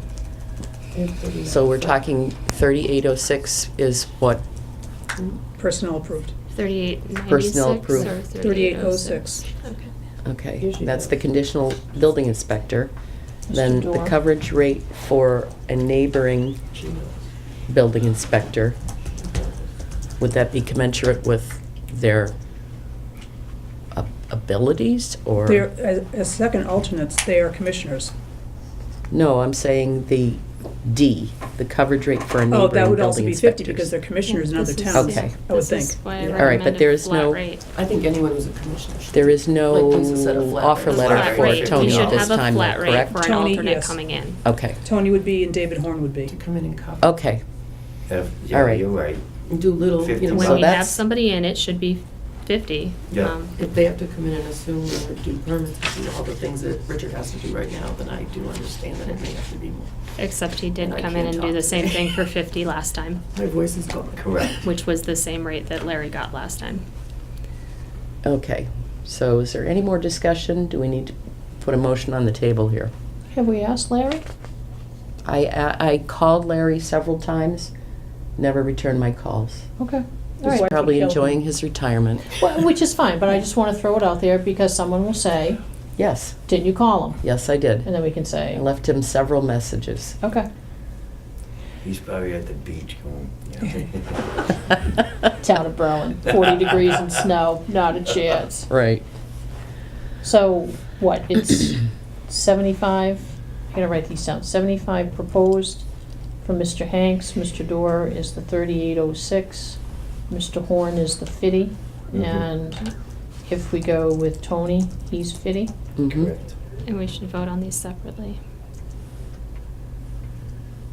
And 39. so we're talking 3806 is what Hmm? Personnel approved. Thirty-eight ninety-six Personnel or approved. thirty-eight oh six? 3806. Okay. Okay, Usually that's the that- conditional building inspector. Then Mr. the Dorr. coverage rate for a neighboring She knows. building inspector, would that be commensurate with their ab- abilities or? They're, as, as second alternates, they are commissioners. No, I'm saying the D, the coverage rate for a Oh, neighboring building inspector. that would also be fifty because they're commissioners in Yeah, other this is- towns, Okay. I would This is think. why I Yeah. All right, but there recommended is flat no- rate. I think anyone who's a commissioner. should- There is Like Lisa said, a no flat offer rate. letter Flat for rate. We Tony should at this have a time, though, flat rate correct? For an Tony, alternate yes. coming in. Okay, Tony would be and David Horn would be. To come in and cover. okay, If- All Yeah, right. you're right. And do little, you know, So When we have that's- somebody in, it should be fifty. Yeah. um, if they have to come in and assume or do permits, and do all the things that Richard has to do right now, then I do understand that it may have to be more. Except he did And I come in can't and do talk the same today. thing for fifty last time, My voice is gone. Correct. which was the same rate that Larry got last time. okay. So is there any more discussion? Do we need to put a motion on the table here? Have we asked Larry? I, I I called Larry several times, never returned my calls. Okay, His all right. He's wife would probably kill him. enjoying his retirement. Well, Which is fine, but I just want to throw it out there because someone will say, Yes, didn't you call him? yes, I did. And then we can say, I left him several messages. okay, He's probably at the beach going, town of Berlin, 40 degrees and snow, not a chance. Right. So, what, it's seventy-five, I gotta write these down, seventy-five proposed from Mr. Hanks, Mr. Dorr is the thirty-eight oh six, Mr. Horn is the fitty, Mhm. and if we go with Tony, he's fitty. Mhm. Correct. And we should vote on these separately.